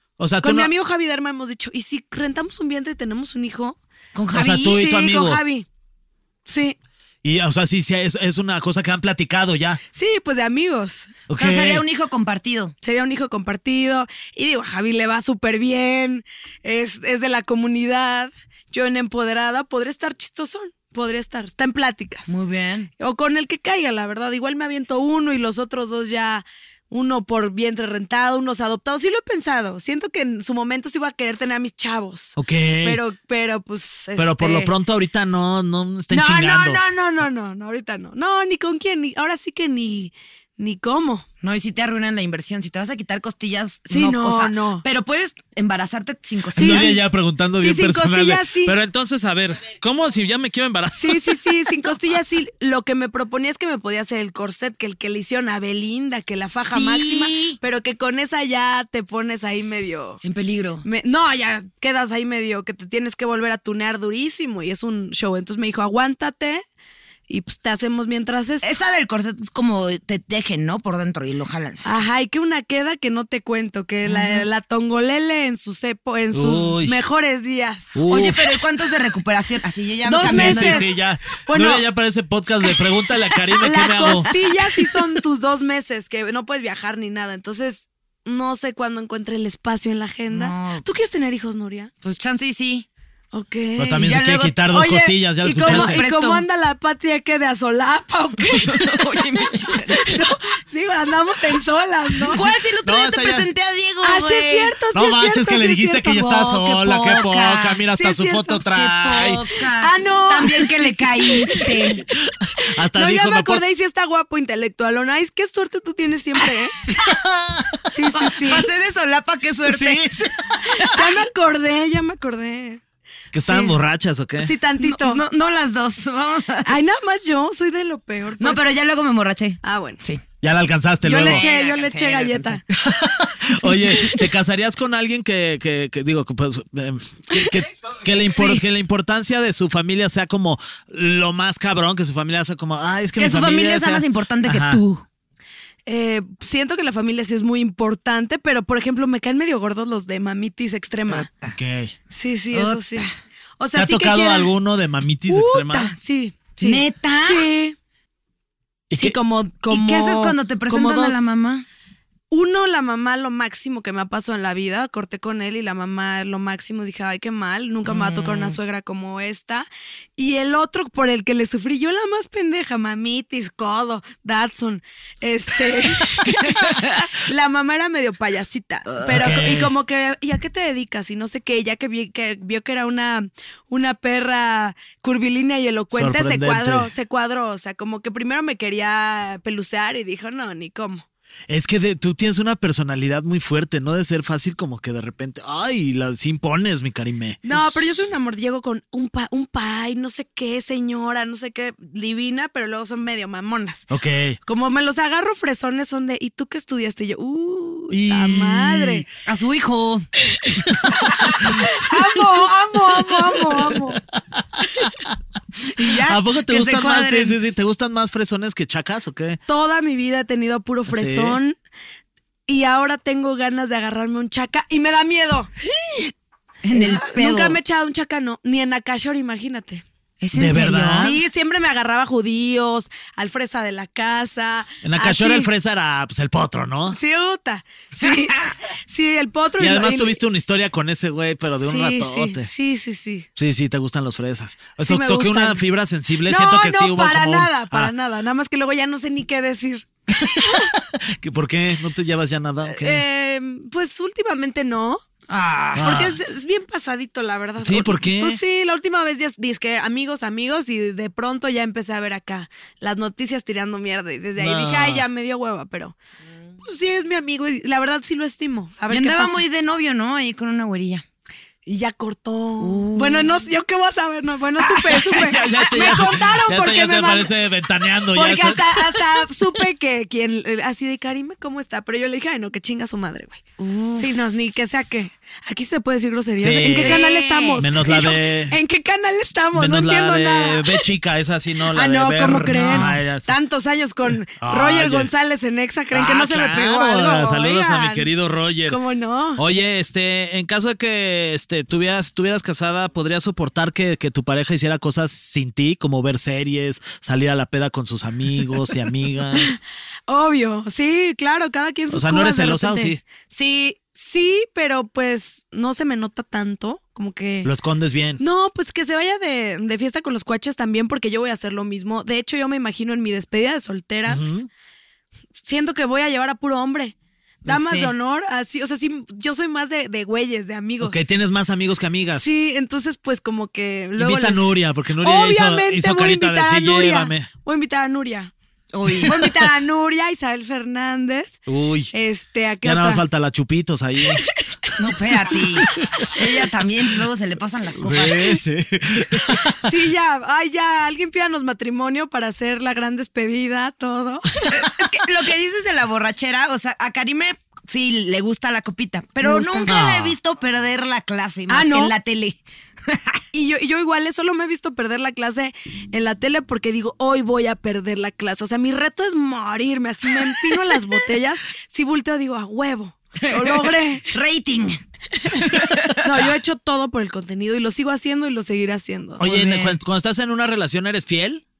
O sea, tú con mi no- amigo Javi Derma hemos dicho, ¿y si rentamos un vientre y tenemos un hijo? Con sea, Javi. tú y sí, tu amigo. con Javi. Sí. Y, o sea, sí, sí, es, es una cosa que han platicado ya. Sí, pues de amigos. O sea, Ok. sería un hijo compartido. Sería un hijo compartido. Y digo, a Javi le va súper bien. Es, es de la comunidad. Yo en empoderada podría estar chistosón. Podría estar. Está en pláticas. bien. O con el que caiga, la verdad. Igual me aviento uno y los otros dos ya. Uno por vientre rentado, unos adoptados. Sí lo he pensado. Siento que en su momento sí iba a querer tener a mis chavos. Ok. Pero, pero pues. Pero por lo este, pronto ahorita no, no estén no, chingando. no, no, no, no, no, ahorita no. No, ni con quién, ni, ahora sí que ni, ni cómo. No, y si te arruinan la inversión, si te vas a quitar costillas. Sí, no, o sea, no. Pero puedes embarazarte sin costillas. Nuria ya preguntando Sí, bien sin personal. de, costillas, sí. Pero entonces, a ver, ¿cómo si ya me quiero embarazar? Sí, sí, sí, sin costillas, sí. Lo que me proponía es que me podía hacer el corset, que el que le hicieron a Belinda, que la faja Sí. máxima, pero que con esa ya te pones ahí medio. En peligro. me- no, ya quedas ahí medio que te tienes que volver a tunear durísimo y es un show. Entonces me dijo, aguántate y pues te hacemos mientras es. Esa del corset es como te tejen, ¿no? Por dentro y lo jalan. Ajá, y que una queda que no te cuento, que la, la tongolele en sus, epo- en sus Uy. mejores días. Oye, Uf. pero ¿y cuántos de recuperación? Así yo ya me Dos cambiando. Sí, meses. sí, ya. Bueno. Nuria ya parece podcast de pregúntale a Karina qué me La hago. costilla sí son tus dos meses, que no puedes viajar ni nada. Entonces, no sé cuándo encuentre el espacio en la agenda. No. ¿Tú quieres tener hijos, Nuria? Pues chance y sí. Ok. Pero también Ya se quiere luego- quitar dos Oye, costillas, ya lo ¿y cómo, escuchaste. ¿Y Presto. cómo anda la patria que de azolapa o qué? Oye, mi No, digo, andamos en solas, ¿no? ¿Cuál? Si el otro No, día te está ya- presenté a Diego. Ah, sí güey. es cierto, sí No es manches, cierto, que le sí es dijiste que ya cierto. estaba Oh, qué sola, qué poca. Mira, Sí hasta es su cierto, foto qué trae. Ah, no. También que le caíste. Hasta no, dijo, ya me no puedo- acordé y sí está guapo, intelectual. Ay, qué suerte tú tienes siempre, ¿eh? Sí, sí, sí. Pasé de solapa, qué suerte. Sí, Ya me acordé, ya me acordé. que estaban Sí. borrachas o qué. Sí, tantito. No, no, no las dos. Vamos a- Ay, nada más yo soy de lo peor. No, Ah, pues. pero ya luego me emborraché. Ah, bueno. Sí. Ya la alcanzaste Yo luego. le eché, yo Sí, le eché la galleta. Oye, ¿te casarías con alguien que, que- que digo, que, pues, eh, que, que- que le impor- que la importancia de su familia sea como lo más cabrón, que su familia sea como, ay, es que, Que mi su familia sea más importante que Ajá. tú. Eh, siento que la familia sí es muy importante, pero por ejemplo, me caen medio gordos los de mamitis extrema. Ah. Ok. ¿Te Sí, sí, eso sí. O sea, ha sí que tocado quieran- alguno de mamitis Puta, extrema? Sí, sí. ¿Neta? Sí. ¿Y Sí, qué- como, como. ¿Y qué haces cuando te como presentan a dos. la mamá? Uno, la mamá, lo máximo que me ha pasado en la vida. Corté con él y la mamá, lo máximo. Dije, ay, qué mal. Nunca me va a tocar Mm. una suegra como esta. Y el otro por el que le sufrí, yo la más pendeja, mamitis, codo, Datsun. Este. la mamá era medio payasita. Pero, Ok. y como que, ¿y a qué te dedicas? Y no sé qué, ya que, vi- que vio que era una, una perra curvilínea y elocuente, se Sorprendente. cuadró, se cuadró. O sea, como que primero me quería pelucear y dijo, no, ni cómo. Es que de- tú tienes una personalidad muy fuerte, no de ser fácil como que de repente, ay, la, sí impones, mi Karime. No, pero yo soy un amor, llego con un pa, un pay, no sé qué, señora, no sé qué, divina, pero luego son medio mamonas. Ok. Como me los agarro fresones son de, ¿y tú qué estudiaste? Y yo, ¡uh! Y- ¡La madre! A su hijo. ¡Amo, amo, amo, amo, amo! y ya. Ah, ¿A poco te que se gustan más, sí, cuadren. sí, sí, te gustan más fresones que chacas o qué? Toda mi vida he tenido puro fresón y ahora tengo ganas de agarrarme un chaca y me da miedo. En el pedo. Nunca me he echado un chaca, no, ni en Akashor, imagínate. ¿Es en ¿De serio? verdad? Sí, siempre me agarraba judíos, al fresa de la casa. En la cachorra así. el fresa era pues el potro, ¿no? Ah, Sí, puta. Sí, sí, el potro. Y lo- además tuviste una historia con ese güey, pero de un sí, ratote. Sí, Sí, sí, sí, sí. sí, te gustan los fresas. O Sí sea, me toqué gustan. una fibra sensible, no, siento que no, sí hubo para como un- nada, para Ah, nada. Nada más que luego ya no sé ni qué decir. ¿que ¿Por qué? ¿No te llevas ya nada? ¿O qué? Ah. Eh, pues últimamente no. Porque es, es bien pasadito, la verdad. Sí, ¿por qué? Pues sí, la última vez ya dije que amigos, amigos, y de pronto ya empecé a ver acá las noticias tirando mierda. Y desde ahí No. dije, ay, ya me dio hueva, pero pues sí es mi amigo y la verdad sí lo estimo. A ver Yo qué andaba pasa. muy de novio, ¿no? Ahí con una güerilla. Y ya cortó. Bueno, no, yo qué voy a saber. No, bueno, supe, supe. Ya- ya te- me ya- contaron ya te- porque ya me te mand- parece ventaneando. ya Porque estás- hasta, hasta supe que quien, eh, así de Karime, ¿cómo está? Pero yo le dije, ay, no, que chinga su madre, güey. Sí, no, ni que sea que. Aquí se puede decir groserías. Sí. ¿En qué Sí. canal estamos? Menos la de- ¿En qué canal estamos? Menos no la entiendo de nada. ve chica, esa sí no la ah, de no, ver, no, ¿cómo ah, creen? ella sí. Tantos años con Ah, Roger ya. González en Exa, ¿creen que no Ah, se le pegó claro, algo? Saludos a Oigan. mi querido Roger. ¿Cómo no? Oye, este, en caso de que este, tuvieras, tuvieras casada, ¿podrías soportar que, que tu pareja hiciera cosas sin ti, como ver series, salir a la peda con sus amigos y amigas? Obvio, sí, claro, cada quien sus sea, ¿no cubas eres de celosa o repente. Sí, sí, pero pues no se me nota tanto, como que... Lo escondes bien. No, pues que se vaya de, de fiesta con los cuaches también, porque yo voy a hacer lo mismo. De hecho, yo me imagino en mi despedida de solteras, siento que voy a llevar a puro hombre. Pues Damas Sí. de honor, así, o sea, sí, yo soy más de, de güeyes, de amigos. Ok, tienes más amigos que amigas. Sí, entonces pues como que luego Invita a les- Nuria, porque Nuria ya hizo- Obviamente hizo voy a carita de invitar a sí, Nuria. llévame. Voy a invitar a Nuria. Voy a invitar a Nuria, Isabel Fernández. Uy. Este, ¿a qué Ya nada más otra? falta la chupitos ahí. No, espérate. Ella también, luego se le pasan las copas. sí, sí. Sí, ya, ay, ya, alguien pídanos matrimonio para hacer la gran despedida, todo. Es que lo que dices de la borrachera, o sea, a Karime sí le gusta la copita, Me pero gusta. nunca la he Ah. visto perder la clase más Ah, ¿no? que en la tele. Y yo, y yo igual eh, solo me he visto perder la clase en la tele porque digo, hoy voy a perder la clase. O sea, mi reto es morirme, así me empino las botellas. Si volteo, digo, a huevo, lo logré. Rating. No, yo he hecho todo por el contenido y lo sigo haciendo y lo seguiré haciendo. Oye, cu- cuando estás en una relación, ¿eres fiel?